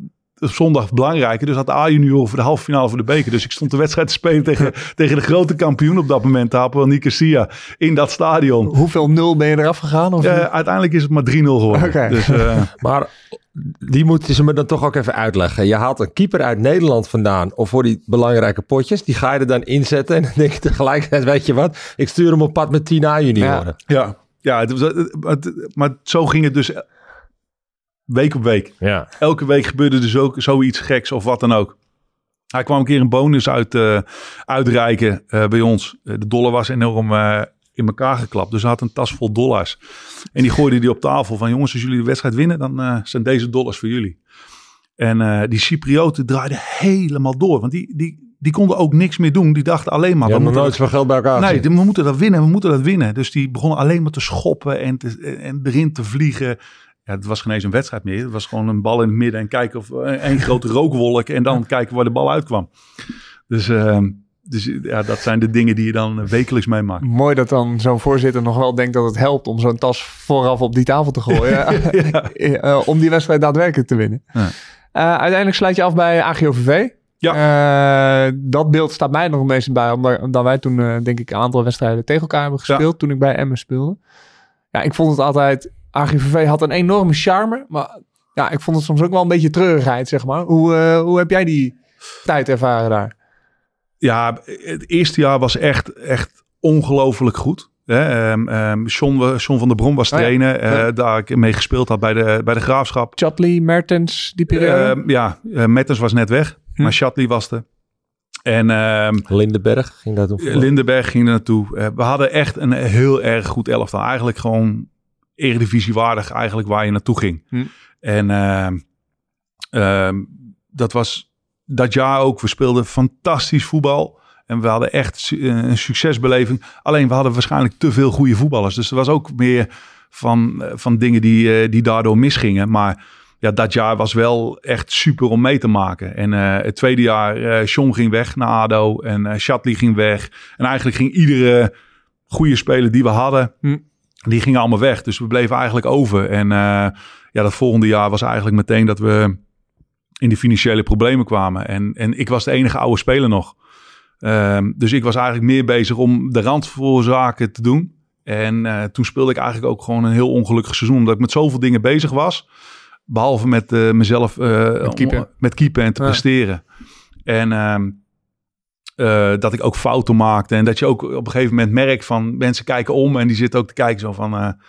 zondag belangrijker. Dus had de A-junioren voor de halve finale voor de beker. Dus ik stond de wedstrijd te spelen tegen, tegen de grote kampioen op dat moment. Hapoel Nicosia. In dat stadion. Hoeveel nul ben je eraf gegaan? Of Ja, uiteindelijk is het maar 3-0 geworden. Dus eh, Maar die moeten ze me dan toch ook even uitleggen. Je haalt een keeper uit Nederland vandaan of voor die belangrijke potjes. Die ga je er dan inzetten en dan denk je tegelijkertijd, weet je wat? Ik stuur hem op pad met 10 A-junioren. ja, ja het, was- het- het- maar zo ging het dus week op week. Ja. Elke week gebeurde er zo, zoiets geks of wat dan ook. Hij kwam een keer een bonus uit, eh, uitreiken eh, bij ons. Eh, de dollar was enorm in elkaar geklapt. Dus hij had een tas vol dollars. En die gooide die op tafel van jongens, als jullie de wedstrijd winnen, dan zijn deze dollars voor jullie. En die Cyprioten draaiden helemaal door. Want die, die, die konden ook niks meer doen. Die dachten alleen maar... Je we moeten nooit zoveel geld bij elkaar Nee, we moeten dat winnen, we moeten dat winnen. Dus die begonnen alleen maar te schoppen en, te, en erin te vliegen. Ja, het was geen eens een wedstrijd meer. Het was gewoon een bal in het midden en kijken of eh, één grote rookwolk en dan kijken waar de bal uitkwam. Dus, ehm, dus ja, dat zijn de dingen die je dan wekelijks meemaakt. Mooi dat dan zo'n voorzitter nog wel denkt dat het helpt om zo'n tas vooraf op die tafel te gooien. Eh, om die wedstrijd daadwerkelijk te winnen. Ja. Eh, uiteindelijk sluit je af bij AGOVV. Ja. dat beeld staat mij nog het meest bij, omdat, omdat wij toen eh, denk ik een aantal wedstrijden tegen elkaar hebben gespeeld toen ik bij Emmen speelde. Ja, ik vond het altijd, AGVV had een enorme charme, maar ja, ik vond het soms ook wel een beetje treurigheid, zeg maar. Hoe, eh, hoe heb jij die tijd ervaren daar? Ja, het eerste jaar was echt, echt ongelooflijk goed. Hè, ehm, ehm, John, van der Brom was Oh ja. trainer, eh, Ja. daar ik mee gespeeld had bij de, bij de Graafschap. Chatley, Mertens, die periode? Ehm, ja, uh, Metters was net weg, Hm. maar Shatley was er. En ehm, Lindenberg ging daar toen voor. Lindenberg ging er naartoe. Eh, we hadden echt een heel erg goed elftal. Eigenlijk gewoon eredivisiewaardig eigenlijk waar je naartoe ging. Hm. En ehm, ehm, dat was dat jaar ook. We speelden fantastisch voetbal. En we hadden echt eh, een succesbeleving. Alleen we hadden waarschijnlijk te veel goede voetballers. Dus er was ook meer van, eh, van dingen die, eh, die daardoor misgingen. Maar ja, dat jaar was wel echt super om mee te maken. En het tweede jaar, Sean ging weg naar ADO en Shatley ging weg. En eigenlijk ging iedere goede speler die we hadden, Hm. Die gingen allemaal weg. Dus we bleven eigenlijk over. En eh, ja, dat volgende jaar was eigenlijk meteen dat we in de financiële problemen kwamen. En, en ik was de enige oude speler nog. Ehm, dus ik was eigenlijk meer bezig om de randvoorzaken te doen. En eh, toen speelde ik eigenlijk ook gewoon een heel ongelukkig seizoen. Omdat ik met zoveel dingen bezig was. Behalve met eh, mezelf eh, Met keeper. met keeper en te Ja. presteren. En ehm, eh, dat ik ook fouten maakte. En dat je ook op een gegeven moment merkt van mensen kijken om. En die zitten ook te kijken zo van... eh